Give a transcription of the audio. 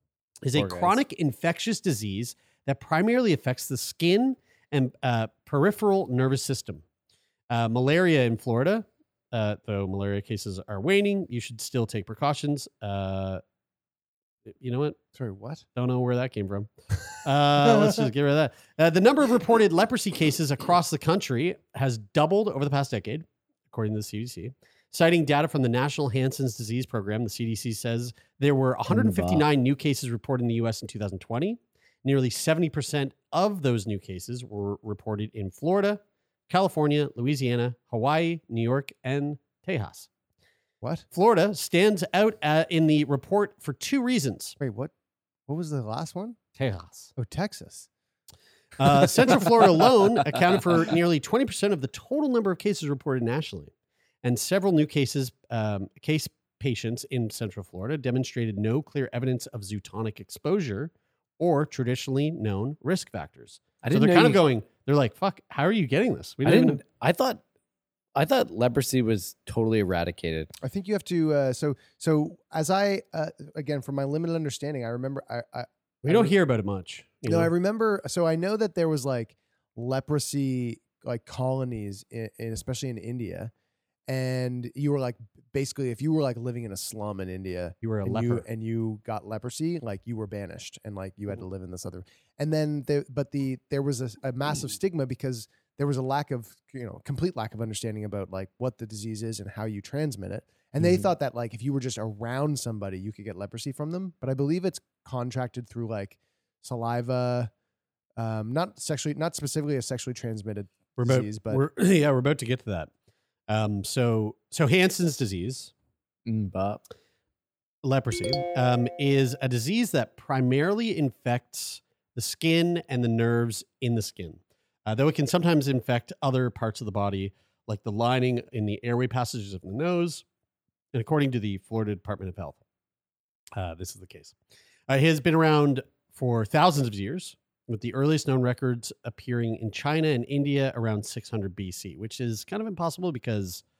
is a Poor guys. chronic infectious disease that primarily affects the skin and uh, peripheral nervous system. Uh, malaria in Florida, uh, though malaria cases are waning, you should still take precautions. Uh, you know what? Sorry, what? Don't know where that came from. Uh, let's just get rid of that. Uh, the number of reported leprosy cases across the country has doubled over the past decade, according to the CDC. Citing data from the National Hansen's Disease Program, the CDC says there were 159 new cases reported in the US in 2020. Nearly 70% of those new cases were reported in Florida, California, Louisiana, Hawaii, New York, and Tejas. What? Florida stands out uh, in the report for two reasons. Wait, what? What was the last one? Tejas. Oh, Texas. Uh, Central Florida alone accounted for nearly 20% of the total number of cases reported nationally. And several new cases, um, case patients in Central Florida demonstrated no clear evidence of zootonic exposure or traditionally known risk factors. I so didn't they're know kind of you- going, they're like, fuck, how are you getting this? We I even didn't. I thought. I thought leprosy was totally eradicated. I think you have to. Uh, so, so as I uh, again, from my limited understanding, I remember. I, I we don't hear about it much. you no, know? I remember. So I know that there was like leprosy, like colonies, in, in, especially in India, and you were like basically if you were like living in a slum in India, You were a and leper. you, and you got leprosy, like you were banished, and like you had to live in this other. And then, the, but the there was a, a massive stigma because there was a lack of you know complete lack of understanding about like what the disease is and how you transmit it. And they Mhm. thought that like if you were just around somebody, you could get leprosy from them. But I believe it's contracted through like saliva, um, not sexually, not specifically a sexually transmitted We're about, disease, but we're, yeah, we're about to get to that. Um, so, so Hansen's disease, Hmm, But leprosy um, is a disease that primarily infects the skin and the nerves in the skin, uh, though it can sometimes infect other parts of the body, like the lining in the airway passages of the nose. And according to the Florida Department of Health, uh, this is the case. Uh, it has been around for thousands of years, with the earliest known records appearing in China and India around 600 BC, which is kind of impossible because